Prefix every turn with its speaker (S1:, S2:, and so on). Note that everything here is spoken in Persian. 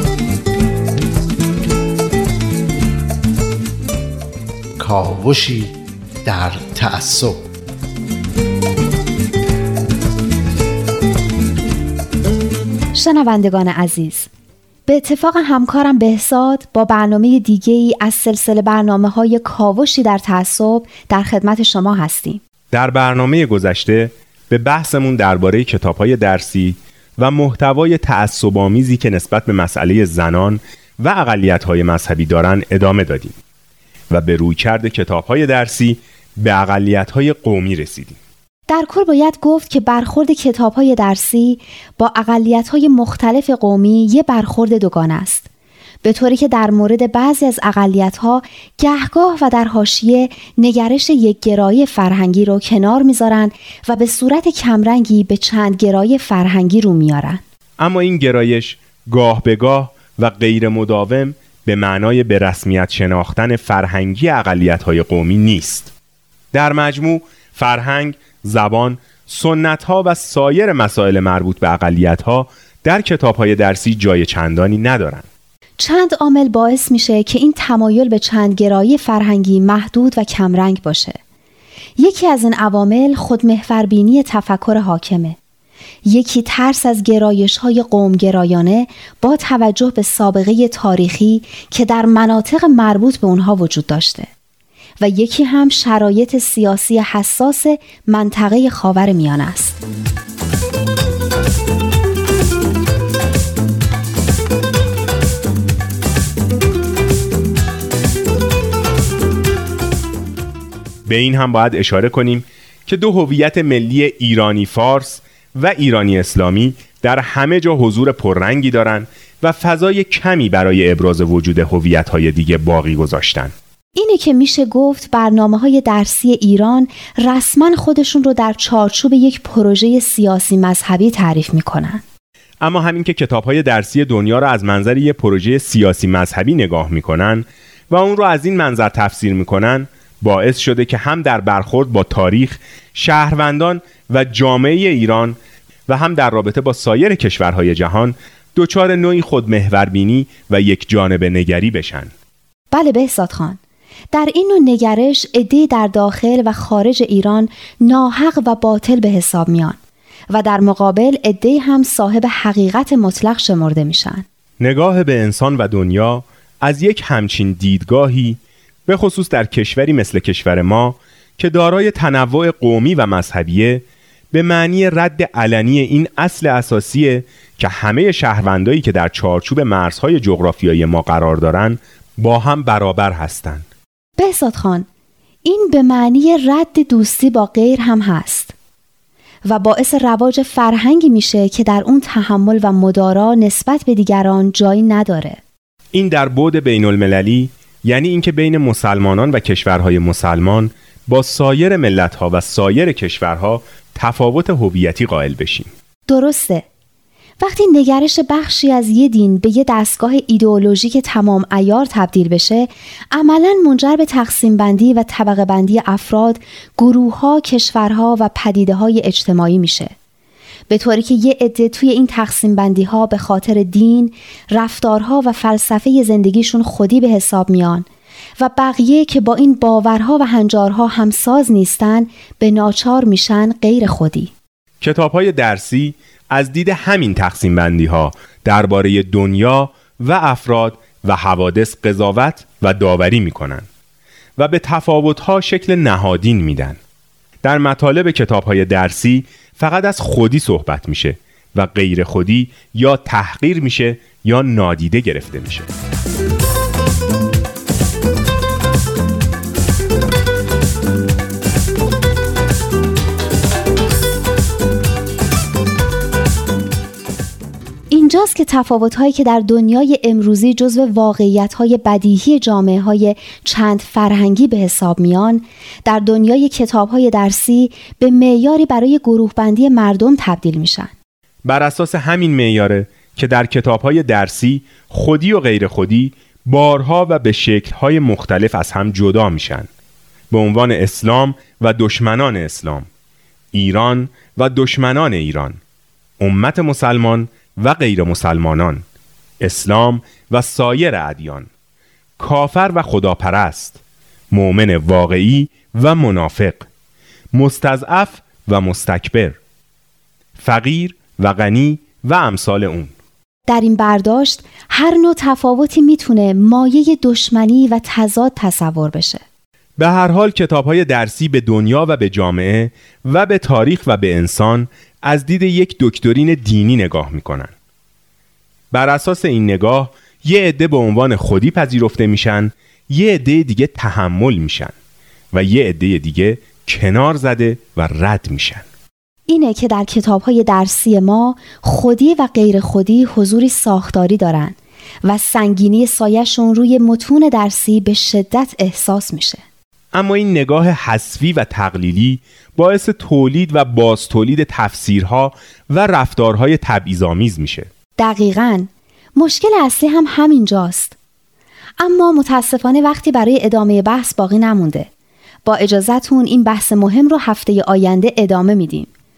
S1: کاوشی در تعصب
S2: شنوندگان عزیز به اتفاق همکارم بهزاد با برنامه دیگه ای از سلسله برنامه های کاوشی در تعصب در خدمت شما هستیم.
S3: در برنامه گذشته به بحثمون درباره کتاب های درسی و محتوای تعصب‌آمیزی که نسبت به مسئله زنان و اقلیت های مذهبی دارن ادامه دادیم و به روی کرد کتاب های درسی به اقلیت های قومی رسیدیم.
S2: در کل باید گفت که برخورد کتاب های درسی با اقلیت های مختلف قومی یه برخورد دوگانه است. به طوری که در مورد بعضی از اقلیت ها گهگاه و در حاشیه نگرش یک گرایی فرهنگی رو کنار می‌ذارن و به صورت کمرنگی به چند گرای فرهنگی رو میارن
S3: اما این گرایش گاه به گاه و غیر مداوم به معنای به رسمیت شناختن فرهنگی اقلیت های قومی نیست. در مجموع فرهنگ زبان، سنت ها و سایر مسائل مربوط به اقلیت ها در کتاب های درسی جای چندانی ندارند.
S2: چند عامل باعث میشه که این تمایل به چند گرایی فرهنگی محدود و کمرنگ باشه. یکی از این عوامل خودمحوربینی تفکر حاکمه. یکی ترس از گرایش های قومگرایانه با توجه به سابقه تاریخی که در مناطق مربوط به اونها وجود داشته. و یکی هم شرایط سیاسی حساس منطقه خاور میان است.
S3: به این هم باید اشاره کنیم که دو هویت ملی ایرانی فارس و ایرانی اسلامی در همه جا حضور پررنگی دارند و فضای کمی برای ابراز وجود هویت‌های دیگه باقی گذاشتن.
S2: اینه که میشه گفت برنامه های درسی ایران رسما خودشون رو در چارچوب یک پروژه سیاسی مذهبی تعریف می‌کنن.
S3: اما همین که کتاب های درسی دنیا را از منظر یک پروژه سیاسی مذهبی نگاه می‌کنن و اون رو از این منظر تفسیر می‌کنن باعث شده که هم در برخورد با تاریخ، شهروندان و جامعه ایران و هم در رابطه با سایر کشورهای جهان دچار نوعی خودمحوربینی و یک جانب نگری بشن.
S2: بله بهزاد خان در این نوع نگرش عده در داخل و خارج ایران ناحق و باطل به حساب میان و در مقابل عده هم صاحب حقیقت مطلق شمرده میشن
S3: نگاه به انسان و دنیا از یک همچین دیدگاهی به خصوص در کشوری مثل کشور ما که دارای تنوع قومی و مذهبیه به معنی رد علنی این اصل اساسیه که همه شهروندایی که در چارچوب مرزهای جغرافیایی ما قرار دارن با هم برابر هستند.
S2: بهزاد خان این به معنی رد دوستی با غیر هم هست و باعث رواج فرهنگی میشه که در اون تحمل و مدارا نسبت به دیگران جایی نداره.
S3: این در بعد بین المللی یعنی اینکه بین مسلمانان و کشورهای مسلمان با سایر ملتها و سایر کشورها تفاوت هویتی قائل بشیم.
S2: درسته. وقتی نگرش بخشی از یه دین به یه دستگاه ایدئولوژیک تمام ایار تبدیل بشه عملا منجر به تقسیم بندی و طبقه بندی افراد، گروه ها، کشورها و پدیده های اجتماعی میشه. به طوری که یه عده توی این تقسیم بندی ها به خاطر دین، رفتارها و فلسفه زندگیشون خودی به حساب میان و بقیه که با این باورها و هنجارها همساز نیستن به ناچار میشن غیر خودی.
S3: کتاب های درسی از دید همین تقسیم بندی ها درباره دنیا و افراد و حوادث قضاوت و داوری می کنند و به تفاوت ها شکل نهادین میدن. در مطالب کتاب های درسی فقط از خودی صحبت میشه و غیر خودی یا تحقیر میشه یا نادیده گرفته میشه.
S2: اینجاست که تفاوت‌هایی که در دنیای امروزی جزو واقعیت‌های بدیهی جامعه های چند فرهنگی به حساب میان در دنیای کتاب‌های درسی به معیاری برای گروه بندی مردم تبدیل میشن.
S3: بر اساس همین معیاره که در کتاب‌های درسی خودی و غیر خودی بارها و به شکل‌های مختلف از هم جدا میشن به عنوان اسلام و دشمنان اسلام ایران و دشمنان ایران امت مسلمان و غیر مسلمانان اسلام و سایر ادیان. کافر و خداپرست مؤمن واقعی و منافق مستضعف و مستکبر فقیر و غنی و امثال اون.
S2: در این برداشت هر نوع تفاوتی می‌تونه مایه دشمنی و تضاد تصور بشه.
S3: به هر حال کتاب های درسی به دنیا و به جامعه و به تاریخ و به انسان از دید یک دکترین دینی نگاه می‌کنن. بر اساس این نگاه یه عده به عنوان خودی پذیرفته میشن یه عده دیگه تحمل میشن و یه عده دیگه کنار زده و رد میشن.
S2: اینه که در کتاب های درسی ما خودی و غیر خودی حضوری ساختاری دارن و سنگینی سایشون روی متون درسی به شدت احساس میشه.
S3: اما این نگاه حسفی و تقلیلی باعث تولید و باز تولید تفسیرها و رفتارهای تبعیض‌آمیز میشه.
S2: دقیقا. مشکل اصلی هم همینجاست. اما متاسفانه وقتی برای ادامه بحث باقی نمونده. با اجازتون این بحث مهم رو هفته آینده ادامه میدیم.